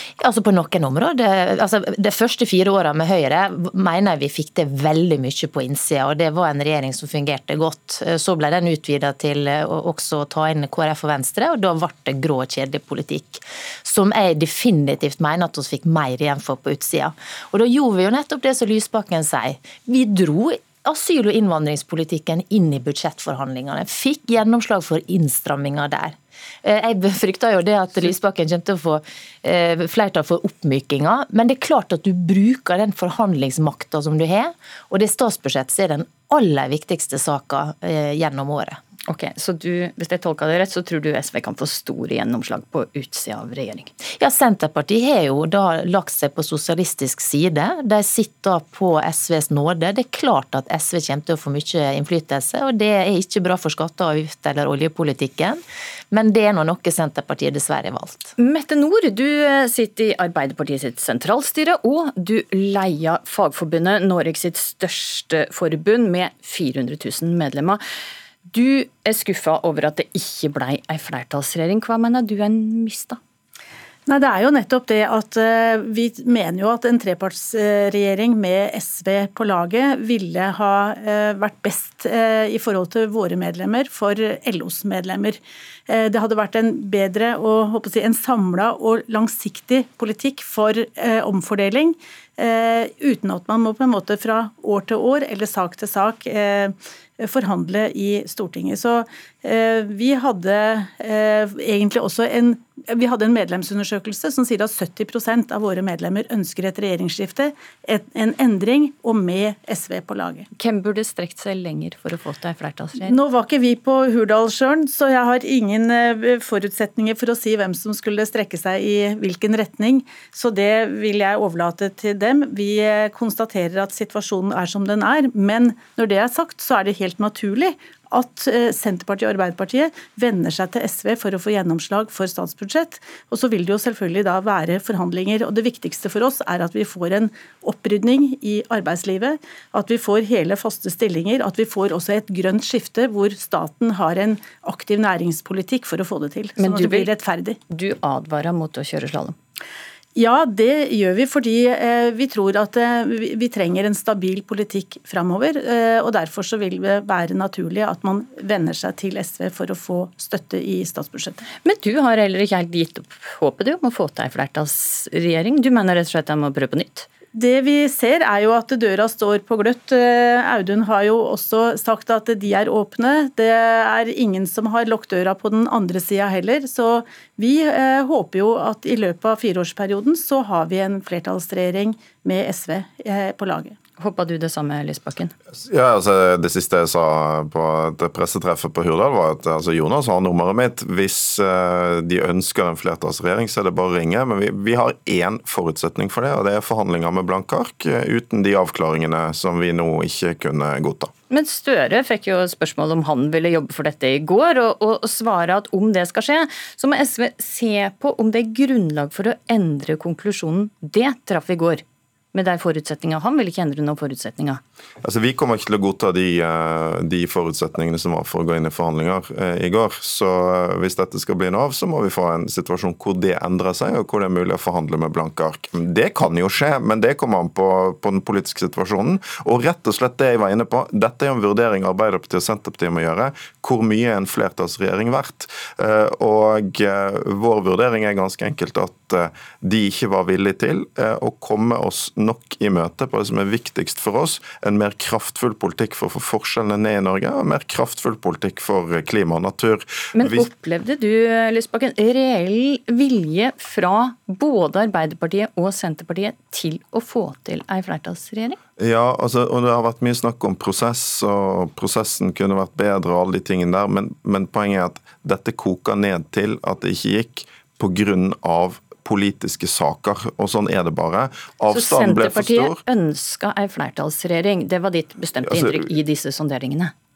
Altså På noen områder. Altså, de første fire åra med Høyre mener jeg vi fikk til veldig mye på innsida. og Det var en regjering som fungerte godt. Så ble den utvida til å ta inn KrF og Venstre, og da ble det grå kjedelig politikk. Som jeg definitivt mener at vi fikk mer igjen for på utsida. Og da gjorde vi jo nettopp det som Lysbakken sier. Vi dro asyl- og innvandringspolitikken inn i budsjettforhandlingene. Fikk gjennomslag for innstramminger der. Eh, jeg frykter jo det at Lysbakken kommer til å få eh, flertall for oppmykinga, men det er klart at du bruker den forhandlingsmakta som du har, og det statsbudsjettet er den aller viktigste saka eh, gjennom året. Ok, Så du, hvis jeg tolka det rett, så tror du SV kan få store gjennomslag på utsida av regjering? Ja, Senterpartiet har jo da lagt seg på sosialistisk side. De sitter på SVs nåde. Det er klart at SV kommer til å få mye innflytelse, og det er ikke bra for skatter og avgifter eller oljepolitikken. Men det er nå noe Senterpartiet dessverre har valgt. Mette Nord, du sitter i Arbeiderpartiet sitt sentralstyre, og du leier Fagforbundet, Norges sitt største forbund med 400 000 medlemmer. Du er skuffa over at det ikke blei ei flertallsregjering. Hva mener du en mista? Nei, Det er jo nettopp det at eh, vi mener jo at en trepartsregjering med SV på laget ville ha eh, vært best eh, i forhold til våre medlemmer for LOs medlemmer. Det hadde vært en bedre og si, en samla og langsiktig politikk for omfordeling. Uten at man må på en måte fra år til år eller sak til sak forhandle i Stortinget. Så eh, vi hadde eh, egentlig også en vi hadde en medlemsundersøkelse som sier at 70% av våre medlemmer ønsker et regjeringsskifte, en endring, og med SV på laget. Hvem burde strekt seg lenger for å få til en flertallsregjering? Nå var ikke vi på Hurdalssjøen, så jeg har ingen eh, forutsetninger for å si hvem som skulle strekke seg i hvilken retning. Så det vil jeg overlate til dem. Vi konstaterer at situasjonen er som den er. Men når det er sagt, så er det helt naturlig at eh, Senterpartiet og Arbeiderpartiet venner seg til SV for å få gjennomslag for statsbudsjett. Og så vil det jo selvfølgelig da være forhandlinger. Og det viktigste for oss er at vi får en opprydning i arbeidslivet. At vi får hele faste stillinger. At vi får også et grønt skifte hvor staten har en aktiv næringspolitikk for å få det til. Sånn at det blir rettferdig. Du advarer mot å kjøre slalåm? Ja, det gjør vi fordi eh, vi tror at eh, vi trenger en stabil politikk framover. Eh, og derfor så vil det være naturlig at man venner seg til SV for å få støtte i statsbudsjettet. Men du har heller ikke helt gitt opp håpet du om å få til en flertallsregjering? Du mener rett og slett at de må prøve på nytt? Det vi ser er jo at døra står på gløtt. Eh, Audun har jo også sagt at de er åpne. Det er ingen som har lukket døra på den andre sida heller. Så vi eh, håper jo at i løpet av fireårsperioden så har vi en flertallsregjering med SV eh, på laget. Håper du det samme, Lysbakken? Ja, altså, Det siste jeg sa på det pressetreffet på Hurdal, var at altså, Jonas har nummeret mitt. Hvis uh, de ønsker en flertallsregjering, så er det bare å ringe. Men vi, vi, har én forutsetning for det, og det er forhandlinger med blanke ark. Uh, uten de avklaringene som vi nå ikke kunne godta. Men Støre fikk jo spørsmål om han ville jobbe for dette i går, og, og svare at om det skal skje, så må SV se på om det er grunnlag for å endre konklusjonen. Det traff i går med de forutsetningene. Han vil ikke endre noen forutsetninger. Altså, vi kommer ikke til å godta de, eh, de, forutsetningene som var for å gå inn i forhandlinger eh, i går. Så eh, hvis dette skal bli noe av, så må vi få en situasjon hvor det endrer seg, og hvor det er mulig å forhandle med blanke ark. Det kan jo skje, men det kommer an på, på, den politiske situasjonen. Og rett og slett det jeg var inne på, dette er en vurdering Arbeiderpartiet og Senterpartiet må gjøre. Hvor mye er en flertallsregjering verdt? Og vår vurdering er ganske enkelt at de ikke var villige til å komme oss nok i møte på det som er viktigst for oss. En mer kraftfull politikk for å få forskjellene ned i Norge, og en mer kraftfull politikk for klima og natur. Men opplevde du Lysbakken, reell vilje fra både Arbeiderpartiet og Senterpartiet til å få til ei flertallsregjering? Ja, altså, og det har vært mye snakk om prosess, og prosessen kunne vært bedre og alle de tingene der, men, men poenget er at dette koker ned til at det ikke gikk pga politiske saker, og sånn er det bare. Avstanden ble for stor. Så Senterpartiet ønska ei flertallsregjering, det var ditt bestemte altså, inntrykk i disse sonderingene?